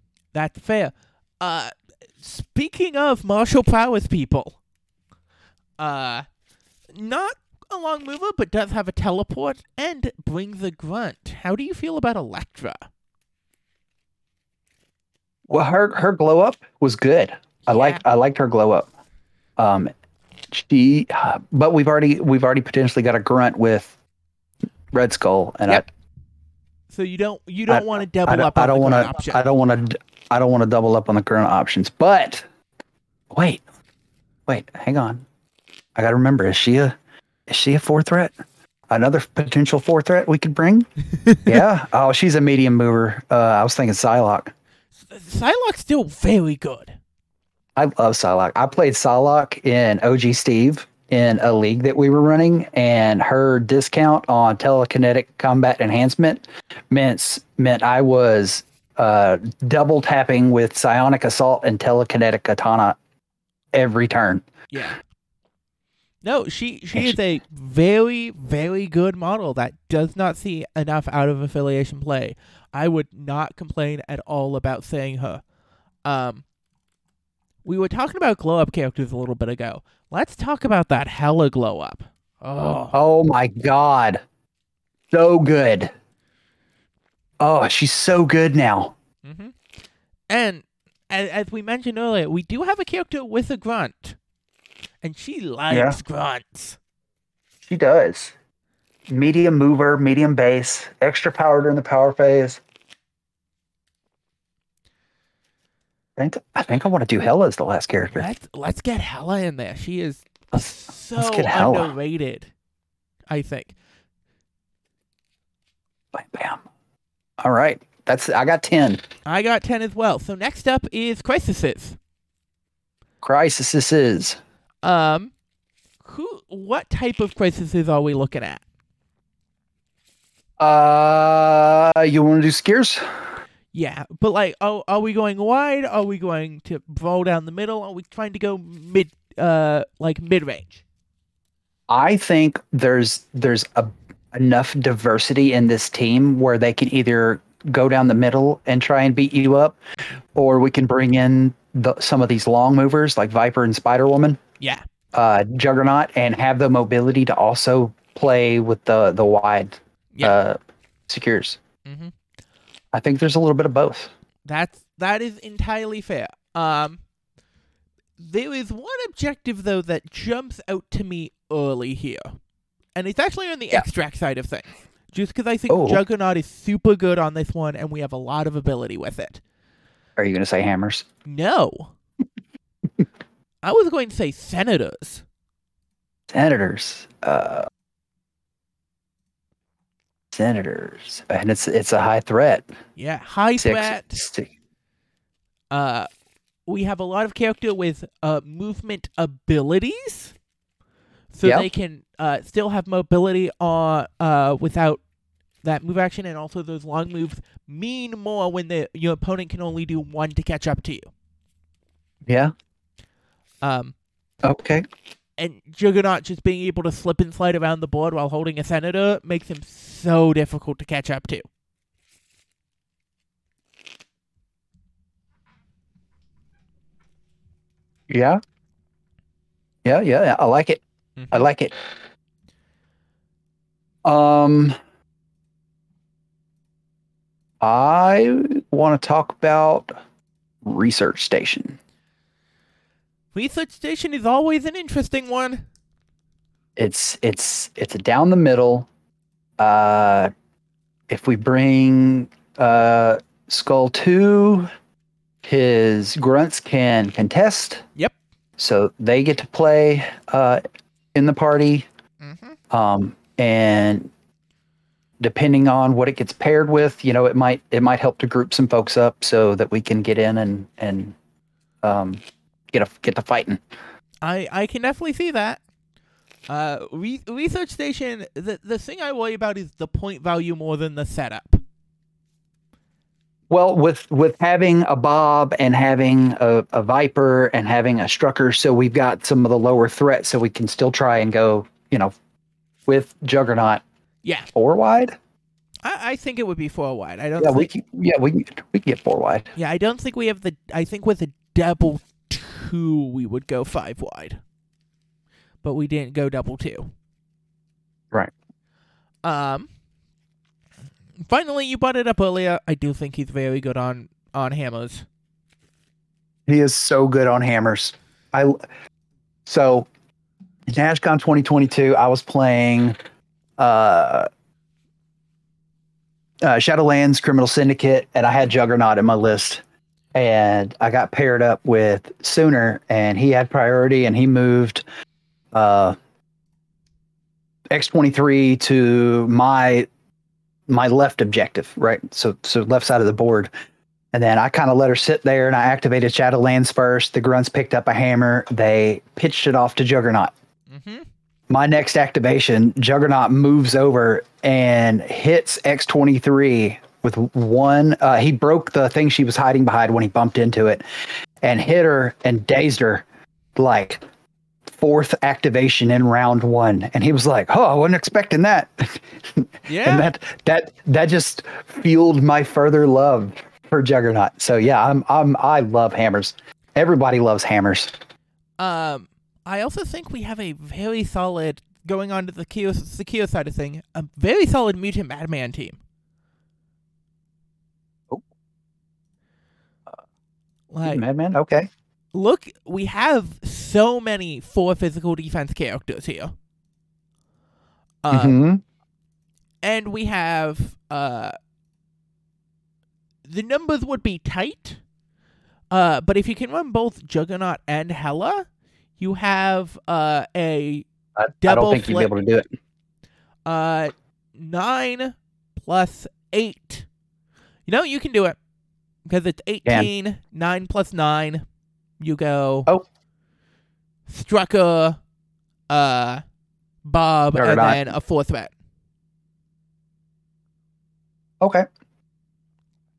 That's fair. Uh, speaking of martial prowess people, uh, not a long mover, but does have a teleport and brings a grunt. How do you feel about Elektra? Well, her her glow up was good. I like I liked her glow up. Um, she, but we've already we've already potentially got a grunt with Red Skull, and Yep. So you don't you don't want to I, I double up I on don't the want to. I don't want to I don't want to double up on the current options. But wait, wait, hang on. I got to remember is she a is she a four threat? Another potential four threat we could bring? yeah. Oh, she's a medium mover. Uh, I was thinking Psylocke. Psylocke's still very good. I love Psylocke. I played Psylocke in OG Steve in a league that we were running, and her discount on telekinetic combat enhancement meant meant I was uh, double tapping with psionic assault and telekinetic katana every turn. Yeah. No, she she is a very very good model that does not see enough out of affiliation play. I would not complain at all about saying her. Um, we were talking about glow up characters a little bit ago. Let's talk about that hella glow up. Oh, Oh my god. So good. Oh, she's so good now. hmm and as, as we mentioned earlier, we do have a character with a grunt, and she likes Yeah. grunts. She does. Medium mover, medium base, extra power during the power phase. I think I think I want to do Hela as the last character. Let's let's get Hela in there. She is Let's- so let's get Hela. underrated. I think. Bam, bam. All right. That's I got 10. I got ten as well. So next up is Crisis. Crisis is. Um, who? What type of crises are we looking at? Uh you want to do Skiers? Yeah, but like, oh, are we going wide? Are we going to roll down the middle? Are we trying to go mid, uh, like mid range? I think there's there's a, enough diversity in this team where they can either go down the middle and try and beat you up, or we can bring in the, some of these long movers like Viper and Spider Woman, Yeah, uh, Juggernaut, and have the mobility to also play with the the wide Yeah. uh, secures. hmm I think there's a little bit of both. that's that is entirely fair. Um, there is one objective though that jumps out to me early here, and it's actually on the Yeah. extract side of things. Just because I think Oh. Juggernaut is super good on this one, and we have a lot of ability with it. Are you going to say hammers? No. I was going to say senators. Senators. Uh, senators, and it's it's a high threat. Yeah, high Six, threat. six- Uh, we have a lot of character with uh movement abilities, so Yeah. they can uh still have mobility on uh without that move action, and also those long moves mean more when the your opponent can only do one to catch up to you. Yeah. Um, Okay. And Juggernaut just being able to slip and slide around the board while holding a senator makes him so difficult to catch up to. Yeah. Yeah, yeah, yeah. I like it. I Mhm. like it. Um I want to talk about research station. Research station is always an interesting one. It's it's it's down the middle. Uh if we bring uh Skull 2 his grunts can contest. Yep. So they get to play uh in the party. Mm-hmm. um, and depending on what it gets paired with, you know, it might it might help to group some folks up so that we can get in and and um, get a get to fighting. I I can definitely see that. Uh, re- research station. The the thing I worry about is the point value more than the setup. Well, with with having a Bob and having a, a Viper and having a Strucker, so we've got some of the lower threats, so we can still try and go, you know, with Juggernaut Yeah, four wide. I, I think it would be four wide. I don't. Yeah, we think, can, yeah we can, we can get four wide. yeah, I don't think we have the. I think with a double two, we would go five wide. But we didn't go double two. Right. Um. Finally, you brought it up earlier. I do think he's very good on on hammers. He is so good on hammers. I so in NashCon 2022, I was playing uh, uh, Shadowlands Criminal Syndicate, and I had Juggernaut in my list. And I got paired up with Sooner, and he had priority, and he moved uh, X23 to my my left objective, right? So so left side of the board. And then I kind of let her sit there and I activated Shadowlands first. The grunts picked up a hammer. They pitched it off to Juggernaut. Mm-hmm. My next activation, Juggernaut moves over and hits X23 with one. Uh, he broke the thing she was hiding behind when he bumped into it and hit her and dazed her like fourth activation in round one, and he was like, "Oh, I wasn't expecting that." Yeah. and that that that just fueled my further love for Juggernaut. So yeah, I'm I'm I love hammers. Everybody loves hammers. Um, I also think we have a very solid going on to the Kyo, the Kyo side of thing. A very solid mutant Madman team. Like, Madman. Okay. look, we have so many four physical defense characters here. Um, Mhm. and we have uh the numbers would be tight uh but if you can run both juggernaut and hella you have uh a I, I Double don't think you'd be able to do it. uh 9 plus 8 you know you can do it because it's 18 9 plus 9 you go Oh. strucker uh bob Juggernaut. and then a fourth threat Okay.